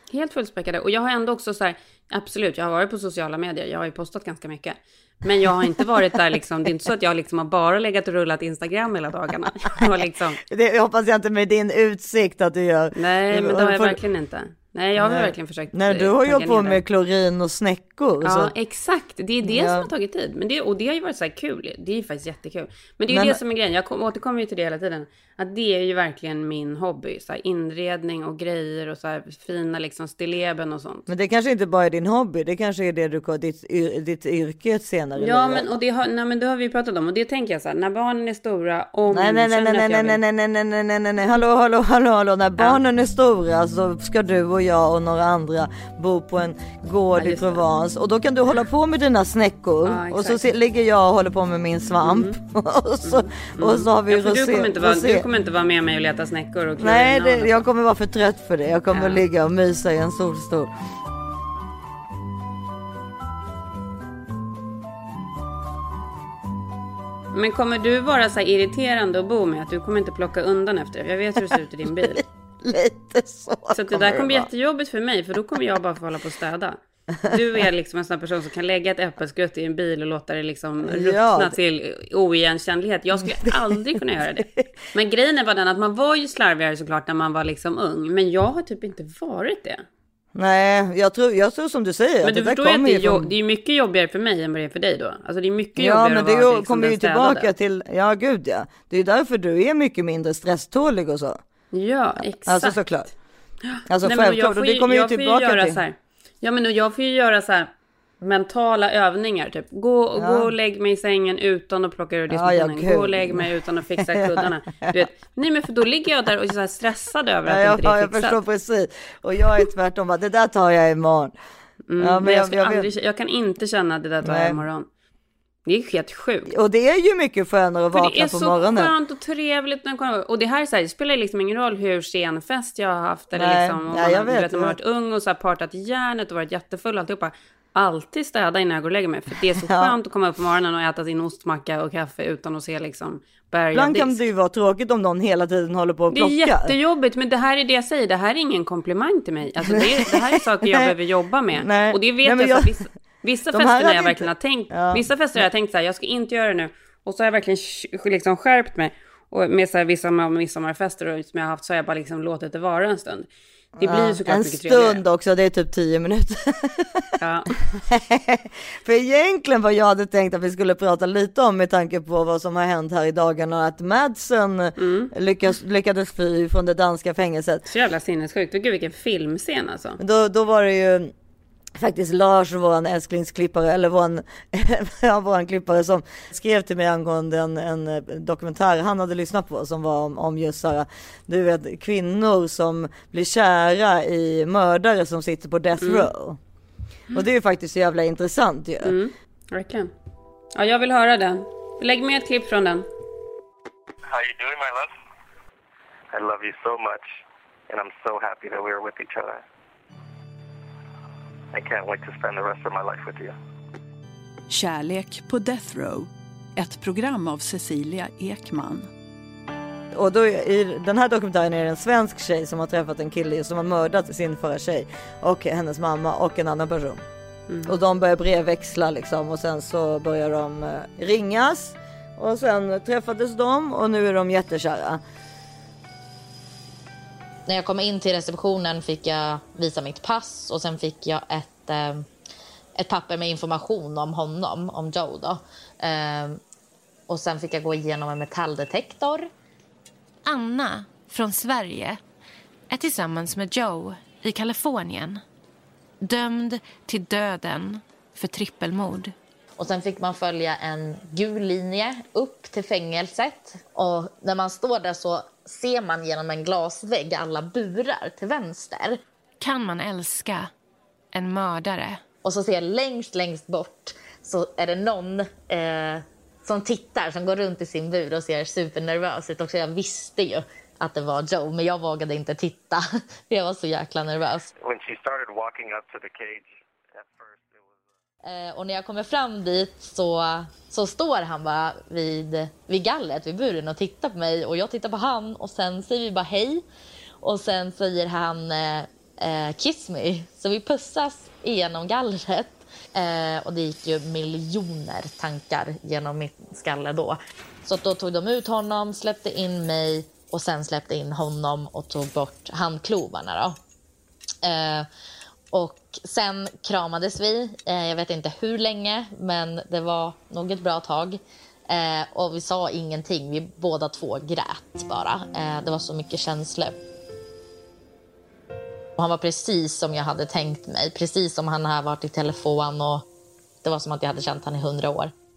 Helt fullspäckade. Och jag har ändå också så här, absolut, jag har varit på sociala medier, jag har ju postat ganska mycket. Men jag har inte varit där liksom, det är inte så att jag liksom har bara legat och rullat Instagram hela dagarna. Jag liksom... Det hoppas jag inte med din utsikt att du gör. Nej, men det har jag verkligen inte. Nej, jag har Nej. verkligen försökt. Nej, du eh, har ju på med det. klorin och snäckor. Ja, så. exakt. Det är det Ja. som har tagit tid. Men det, och det har ju varit så här kul. Det är ju faktiskt jättekul. Men det är ju Men- det som är grejen. Jag kom, återkommer ju till det hela tiden. Att det är ju verkligen min hobby. Så här inredning och grejer och så här fina liksom stilleben och sånt. Men det kanske inte bara är din hobby, det kanske är det du ditt, ditt yrke senare Ja, men och det har, nej, men det har vi pratat om. Och det tänker jag så här, när barnen är stora, om Nej, nej, nej, nej, nej, nej, nej, nej, nej, nej, nej, nej, nej, hallå, hallå, hallå, hallå, när barnen är stora så ska du och jag och några andra bo på en gård Ja, i. Provence och då kan du hålla på med dina snäckor Ja, och så ligger jag och håller på med min svamp och, så, och så har vi Ja, för rosé. du, kommer inte vara, rosé. Kommer inte vara med mig och leta snäckor och Nej, det, och- jag kommer vara för trött för det. Jag kommer Ja. ligga och mysa i en solstol. Men kommer du vara så här irriterande att bo med? Att du kommer inte plocka undan efter? Jag vet hur det ser ut i din bil. Lite så. Så det där kommer bli jättejobbigt för mig, för då kommer jag bara få hålla på och städa. Du är liksom en sån person som kan lägga ett äppelskrutt i en bil och låta det liksom ruttna Ja. till oigenkännlighet. Jag skulle aldrig kunna göra det. Men grejen bara den att man var ju slarvigare såklart när man var liksom ung. Men jag har typ inte varit det. Nej, jag tror, jag tror som du säger. Men att du det förstår ju att det är, ju från- det är mycket jobbigare för mig än vad det är för dig då. Alltså det är mycket Ja, jobbigare men att det vara är ju- liksom kommer ju städade. tillbaka till, ja gud ja. Det är ju därför du är mycket mindre stresstålig och så. Ja, exakt. Alltså såklart. Alltså Nej, självklart, och det kommer ju jag får tillbaka göra till. Så här, ja, men och jag får ju göra så här mentala övningar. Typ gå, Ja. gå och lägg mig i sängen utan att plocka ur Ja, ja, diskmaskinen. gå och lägg mig utan att fixa kuddarna. Du vet, nej, men för då ligger jag där och är så stressad över att Ja, jag, inte det ja, är jag fixat. förstår precis. Och jag är tvärtom, bara, det där tar jag imorgon. Mm, Ja, men jag, jag- jag aldrig, jag kan inte känna att det där tar jag imorgon. Det är helt sjukt. Och det är ju mycket skönare att För det vakna är på så morgonen. skönt och trevligt när jag kommer. Och det här är så här, det spelar liksom ingen roll hur sen fest jag har haft. Eller Nej, liksom, man, jag vet, vet, man har jag varit ung och så här partat järnet och varit jättefull och alltihopa. Alltid städa innan jag går och lägger mig. För det är så Ja. skönt att komma upp på morgonen och äta sin ostmacka och kaffe utan att se liksom berg Ibland kan det ju vara tråkigt om någon hela tiden håller på och Det är plockar. jättejobbigt, men det här är det jag säger. Det här är ingen komplimang till mig. Alltså det, är, det här är saker jag behöver jobba med. Nej. Och det vet Nej, men jag. Så jag- vissa De fester när jag inte- verkligen har tänkt. Ja. Vissa fester har jag tänkt så här, jag ska inte göra det nu. Och så har jag verkligen liksom skärpt mig. Och med så här vissa midsommarfester och- som jag har haft så har jag bara liksom låtit det vara en stund. Det blir ju såklart en mycket trevligare. stund också, det är typ tio minuter. Ja. För egentligen vad jag hade tänkt att vi skulle prata lite om med tanke på vad som har hänt här i dagarna, att Madsen Mm. lyckas, lyckades fly från det danska fängelset. Så jävla sinnessjukt. Gud vilken filmscen alltså. Då, då var det ju faktiskt Lars, våran älsklingsklippare, eller våran, ja, våran klippare som skrev till mig angående en, en eh, dokumentär han hade lyssnat på som var om, om just såhär, du vet kvinnor som blir kära i mördare som sitter på death Mm. row. Och det är ju faktiskt så jävla intressant ju. Mm, verkligen. Ja, jag vill höra den. Lägg med ett klipp från den. How you doing, my love? I love you so much, and I'm so happy that we are with each other. I can't wait to spend the rest of my life with you. Kärlek på Death Row. Ett program av Cecilia Ekman. Och då i den här dokumentären är det en svensk tjej som har träffat en kille som har mördat sin förra tjej och hennes mamma och en annan person. Mm. Och de börjar brevväxla liksom och sen så börjar de eh, ringas och sen träffades de och nu är de jättekära. När jag kom in till receptionen fick jag visa mitt pass och sen fick jag ett, eh, ett papper med information om honom, om Joe. Då. Eh, och sen fick jag gå igenom en metalldetektor. Anna från Sverige är tillsammans med Joe i Kalifornien. Dömd till döden för trippelmord. Och sen fick man följa en gul linje upp till fängelset. Och när man står där så ser man genom en glasvägg alla burar till vänster. Kan man älska en mördare? Och så ser jag längst, längst bort så är det någon eh, som tittar, som går runt i sin bur och ser supernervös ut. Också jag visste ju att det var Joe, men jag vågade inte titta. Jag var så jäkla nervös. When she started walking up to the cage, at first Eh, och när jag kommer fram dit så, så står han bara vid, vid gallret, vid buren och tittar på mig och jag tittar på han och sen säger vi bara hej. Och sen säger han eh, eh kiss me. Så vi pussas igenom gallret. Eh, och det gick ju miljoner tankar genom mitt skalle då. Så då tog de ut honom, släppte in mig och sen släppte in honom och tog bort handklovarna. Då. Eh, och sen kramades vi. Eh, jag vet inte hur länge, men det var nog ett bra tag. Eh, och vi sa ingenting. Vi båda två grät bara. Eh, det var så mycket känslor. Och han var precis som jag hade tänkt mig. Precis som han har varit i telefon och det var som att jag hade känt han i hundra år.